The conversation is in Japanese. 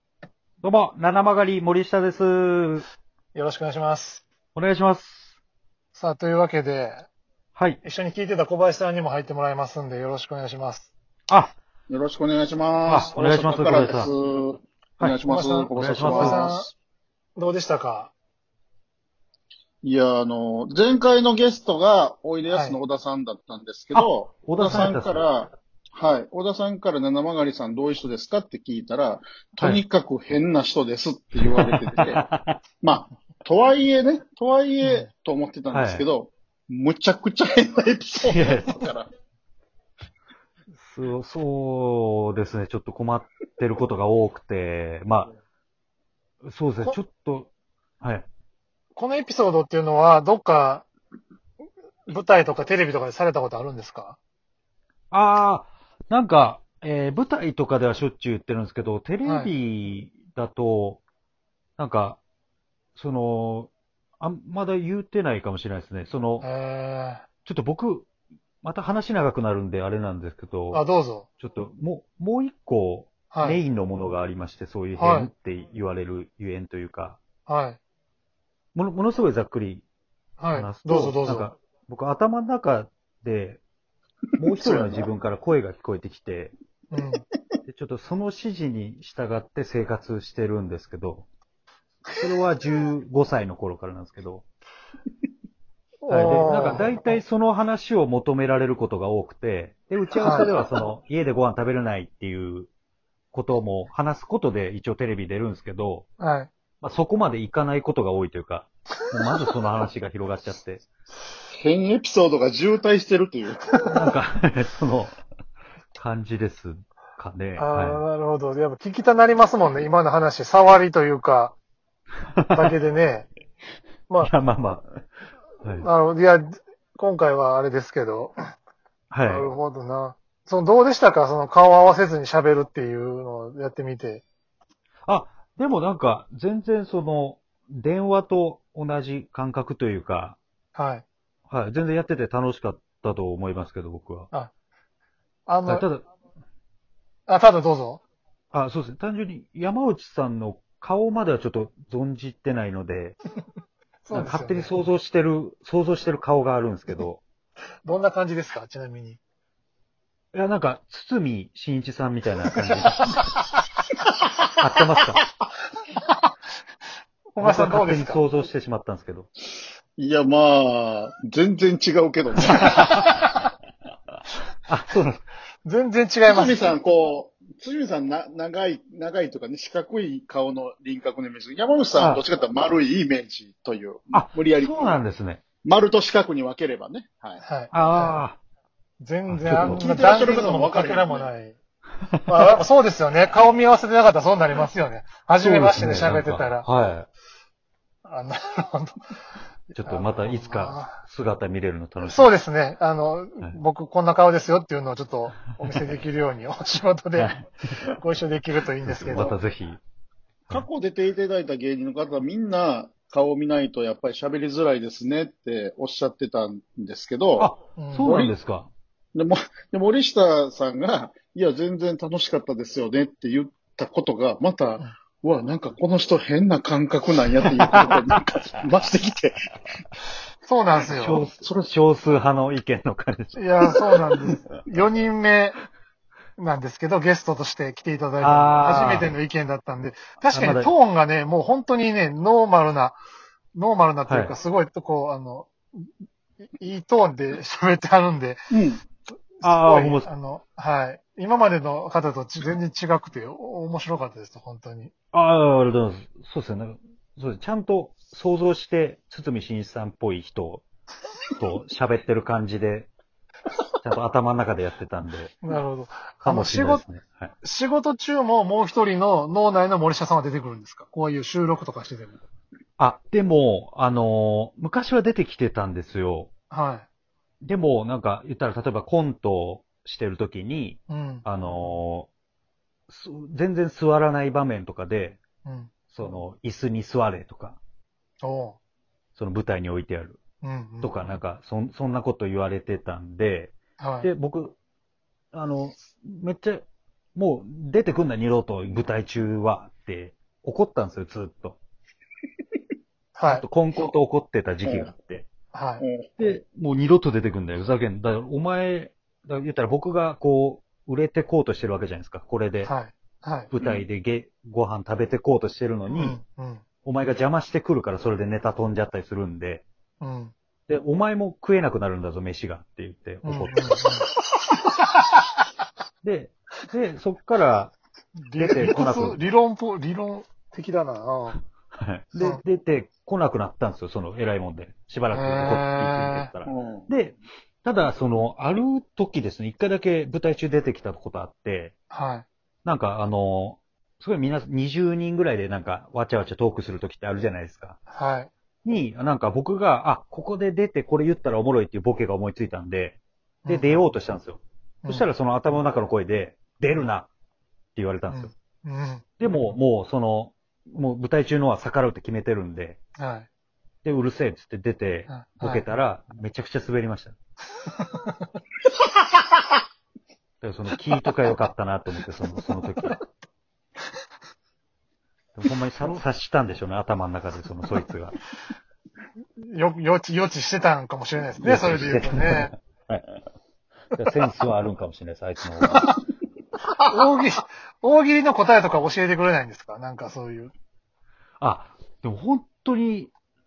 どうも、七曲り森下です。およろしくお願いします。願いします。さあ、というわけで、はい。一緒に聞いてた小林さんにも入ってもらいますんで、よろしくお願いします。あ、よろしくお願いします。あお願いします大阪からです。小お願いします。はいご無沙汰してお願いしまますす。どうでしたかいや、あの、前回のゲストが、おいでやすの小田さんだったんですけど、小小田さんか。ら、はい、小田さんから七曲りさんどういう人ですかって聞いたら、とにかく変な人ですって言われ てて、まあ、とはいえね、とはいえ、と思ってたんですけど、むちゃくちゃ変なエピソードだった から、そうそうですね、ちょっと困ってることが多くて、まあ、そうですね、ちょっと、はい。このエピソードっていうのは、どっか、舞台とかテレビとかでされたことあるんですかあー、なんか、えー舞台とかではしょっちゅう言ってるんですけど、テレビだと、なんか、その、あんまだ言うてないかもしれないですね。その、えちょっと僕、また話長くなるんであれなんですけどー、、あ、どうぞ。ちょっと、もう、もう一個、はメい。インのものがありまして、そういうはい変って言われるゆえんというか、はい。ものものすごいざっくりは話すい。と、どうぞどうなんぞか。僕頭の中で、もう一人の自分から声が聞こえてきて、 うん。でちょっとその指示に従って生活してるんですけど、それは15歳の頃からなんですけど、はい、で、なんか大体その話を求められることが多くて、で、打ち合わせではその、家でご飯食べれないっていうことも話すことで一応テレビ出るんですけど、はい。まあ、そこまでいかないことが多いというか、もうまずその話が広がっちゃって、変エピソードが渋滞してるという。なんか、 その、感じですかね。ああ、はなるほど。やっぱ聞きたなりますもんね。今の話、触りという か、だけでね。まい。いや、まあまあ。はい。あの、いや、今回はあれですけど、なるはい。ほどな。その、どうでしたかその顔合わせずに喋るっていうのをやってみて。でもなんか、全然その、電話と同じ感覚というか、はい。はい、全然やってて楽しかったと思いますけど、僕は。あはいのた、だ、あ、ただどうぞ。あ、そうですね。単純に山内さんの顔まではちょっと存じてないので、なんか勝手にう。想像してる、想像してる顔があるんですけど、どんな感じですかちなみに。いや、なんか、堤真一さんみたい な感じ。合ってますか小林さんどうですか僕は勝手に想像してしまったんですけど。いや、まあ、全然違うけどね。あ、そうなんです。全然違いつます。みさん、こう、つみさんな、長い、長いとかね、四角い顔の輪郭のイメージ。山口さあん、どっちかっていうと丸いイメージという。あ無理やり。そうなんですね。丸と四角に分ければね。はい。はい。あ全あ然、あん聞ないてらっしゃる断方のももわかかけるよねらも ない。まあ、やっぱそうですよね。顔見合わせてなかったらそうなりますよね。あ。初めましてでそう喋っすてねたなんら。かはあなるほど。い。ちょっとまたいつか姿見れるの楽しみ。そうでですね。あの、い僕こんな顔ですよっていうのをちょっとお見せできるようにお仕事ではいご一緒できるといいんですけまたど。ぜひ。過去出ていただいた芸人の方はみんな顔を見ないとやっぱり喋りづらいですねっておっしゃってたんですけど、あ、うんそうなんですか。でも、 で森下さんが、いや、全然楽しかったですよねって言ったことが、また、うわ、なんかこの人変な感覚なんやっていうことがなんか増してきて、そうなんです少よ。それ少数派の意見の感じ。いや、そうなんです。4人目なんですけど、ゲストとして来ていただいあたー初めての意見だったんで、確かあにまだトーンがね、もう本当にね、ノーマルな、ノーマルなというはか、いすごいとこう、あの、いいいトーンで喋ってあるんで、うん。ああ、すほんごまいあの、はい。今までの方とち全然違くて、お面白かったです、本当に。ああ、ありがとうございます。そうですよね。そうですちゃんと想像して、堤真一さんっぽい人と喋ってる感 じで、ちゃんと頭の中でやってたんで、なるほど。かもしれないですね。はい、仕事中ももう一人の脳内の森下さんは出てくるんですかこういう収録とかしてても。あ、でも、あのー昔は出てきてたんですよ。はでも、なんか言ったら、例えばコントをしてる時に、い。うん。あのーす全然座らない場面とかで、うん。その、椅子に座れとか、おう。その舞台に置いてあるうん、うん。とか、なんか、そん、そんなこと言われてたんで、はい。で、僕、あの、めっちゃもう出てくんな、二度と舞台中はって怒ったんですよ、ずっと。はちょっいと。コンコンと怒ってた時期があって。はうい。んで、もう二度と出てくんだよ、ふざけんな。だからお前、だから言ったら僕がこう、売れてこうとしてるわけじゃないですか、これで。はい。はい。舞台でげ、ご飯食べてこうとしてるのうに、ん。うん。お前が邪魔してくるからそれでネタ飛んじゃったりするんで、うん。で、お前も食えなくなるんだぞ、飯がって言ってうん怒って。で、で、そっから、出てこなく理論ぽ、理論的だな。うんはいうんで、出てこなくなったんですよ、その偉いもんで。しばらく怒っていてたら。うんで、ただ、その、ある時ですね、一回だけ舞台中出てきたことあって、はい。なんかあの、すごいみんな20人ぐらいでなんかわちゃわちゃトークする時ってあるじゃないですか。はい。に、なんか僕が、あ、ここで出てこれ言ったらおもろいっていうボケが思いついたんで、で、出ようとしたんですよ。うん、そしたらその頭の中の声で、出るなって言われたんですよ。うん、うん。でも、もうその、もう舞台中のは逆らうって決めてるんで、はい。で、うるせえっつって出て、はいボケたら、めちゃくちゃ滑り ました。だからその、聞いとかよかったなと思って、その、その時。でもほんまにさ察したんでしょうね、頭の中で、その、そい つが。よ、予知、予知してたんかもしれないですね、それで言うとね。 だからセンスはあるんかもしれないです、あいつの方が。大喜利、大喜利の答えとか教えてくれないんですかなんかそういう。 あ、でも本当に、